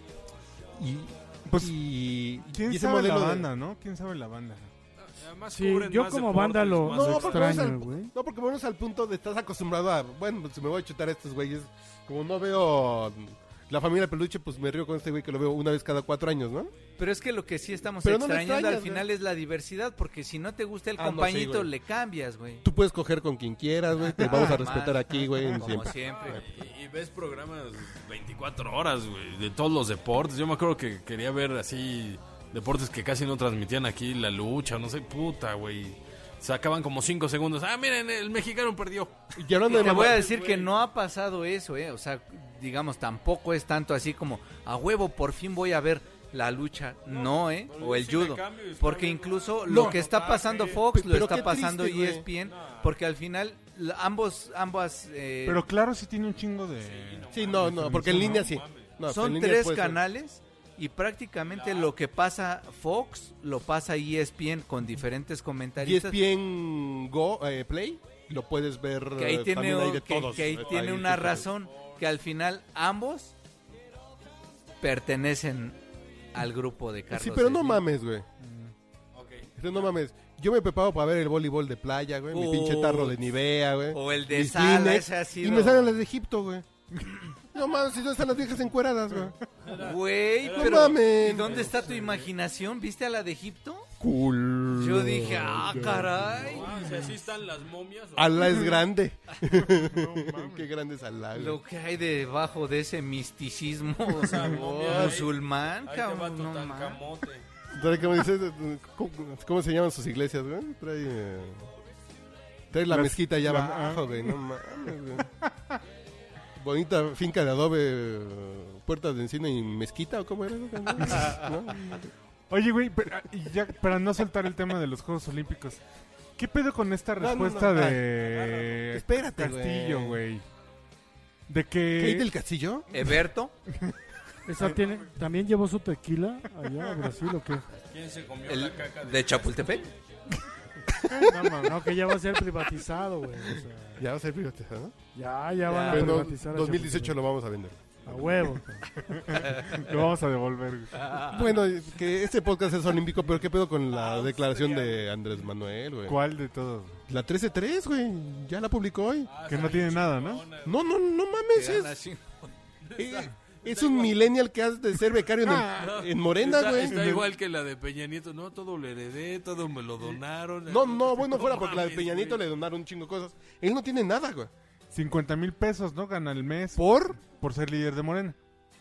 Y. Pues, y, ¿Quién y ese sabe la modelo de- Eh, banda, no? ¿Quién sabe la banda? Además, Sí, cubren yo más como deportes, banda lo- más No, extra. porque vamos al, extraño, güey. no, porque vamos al punto de estás acostumbrado a. Bueno, pues me voy a chutar a estos güeyes. Como no veo la familia peluche, pues me río con este güey que lo veo una vez cada cuatro años, ¿no? Pero es que lo que sí estamos Pero no me extrañando extrañas, al final es la diversidad, porque si no te gusta el Ah, no, sí, compañito, güey. le cambias, güey. Tú puedes coger con quien quieras, güey. Te vamos a Ah, respetar más. aquí, güey. Como siempre. siempre. Y, y ves programas 24 horas, güey, de todos los deportes. Yo me acuerdo que quería ver así deportes que casi no transmitían aquí, la lucha, no sé, puta, güey. Sacaban como 5 segundos. Ah, miren, el mexicano perdió. Y hablando Y de te voy a mamá- decir que no ha pasado eso, ¿eh? O sea, digamos, tampoco es tanto así como, a huevo, por fin voy a ver la lucha. No, ¿eh? O el sí me ah, judo. cambio y está Porque bien, incluso No. lo que está pasando Fox, Pe- lo pero está qué pasando E triste, güey. ESPN, porque al final la- ambos, ambas... eh, Pero claro, sí tiene un chingo de. Sí, no, no, porque en línea sí. No, en Son línea tres puede ser. canales y prácticamente lo que pasa Fox lo pasa E ESPN con diferentes comentaristas. E ESPN Go, eh, Play, lo puedes ver. que ahí eh, tiene, también hay de que- todos. eh, que ahí Hay tiene de una todos. razón que al final ambos pertenecen al grupo de Carlos. Pues Sí, pero no Slim. mames, güey. Pero no mames. Yo me preparo para ver el voleibol de playa, güey. Mi pinche tarro de Nivea, güey. O el de mis Sala, Kleenex, ese ha sido. Y me salen las de Egipto, güey. No mames, si no están las viejas encueradas, güey. Güey, No pero mames. ¿y dónde está tu imaginación? ¿Viste a la de Egipto? Cool. Yo dije, ah, caray. Ah, si así están las momias. o- Alá es grande. Qué grande es Alá, güey. Lo que hay debajo de ese misticismo o sea, mira, ahí- musulmán, Ahí te va cabrón. no mames. Tutankamote. Trae, ¿cómo, dices? ¿Cómo- cómo se llaman sus iglesias, güey? Trae, eh, trae la ah. Las- mezquita allá la- abajo, güey. No mames, güey. Bonita finca de adobe, eh, puertas de encina y mezquita, ¿o cómo era? ¿No? Oye, güey, pero- ah, y ya, para no soltar el tema de los Juegos Olímpicos, ¿qué pedo con esta No, no, no, respuesta ah, de. espérate, güey. Castillo, güey. De que. ¿Kate del Castillo? Eberto, Esa tiene, también llevó su tequila allá a Brasil o qué? ¿Quién se comió el la caca de... de Chapultepec. No, ma, no, que ya va a ser privatizado, güey. o sea, Ya va a ser privatizado, ¿no? ya, ya van a Bueno, privatizar. a 2018 Chapultepec. lo vamos a vender. A huevo. Lo vamos a devolver. Ah. güey. Bueno, que este podcast es olímpico, pero ¿qué pedo con la declaración de Andrés Manuel, güey? ¿Cuál de todos? La 13-3, güey. Ya la publicó hoy. Ah, Que no tiene nada, ¿no? No, no, no mames. Ah, Es, eh, es un millennial que has de ser becario en, el- en Morena, Ah, Está, güey. está igual que la de Peña Nieto. No, todo lo heredé, todo me lo donaron. No, no, bueno, fuera porque la de mames, Peñanito güey. le donaron un chingo de cosas. Él no tiene nada, güey. 50 mil pesos, ¿no? Gana al mes por, ¿Por? ser líder de Morena.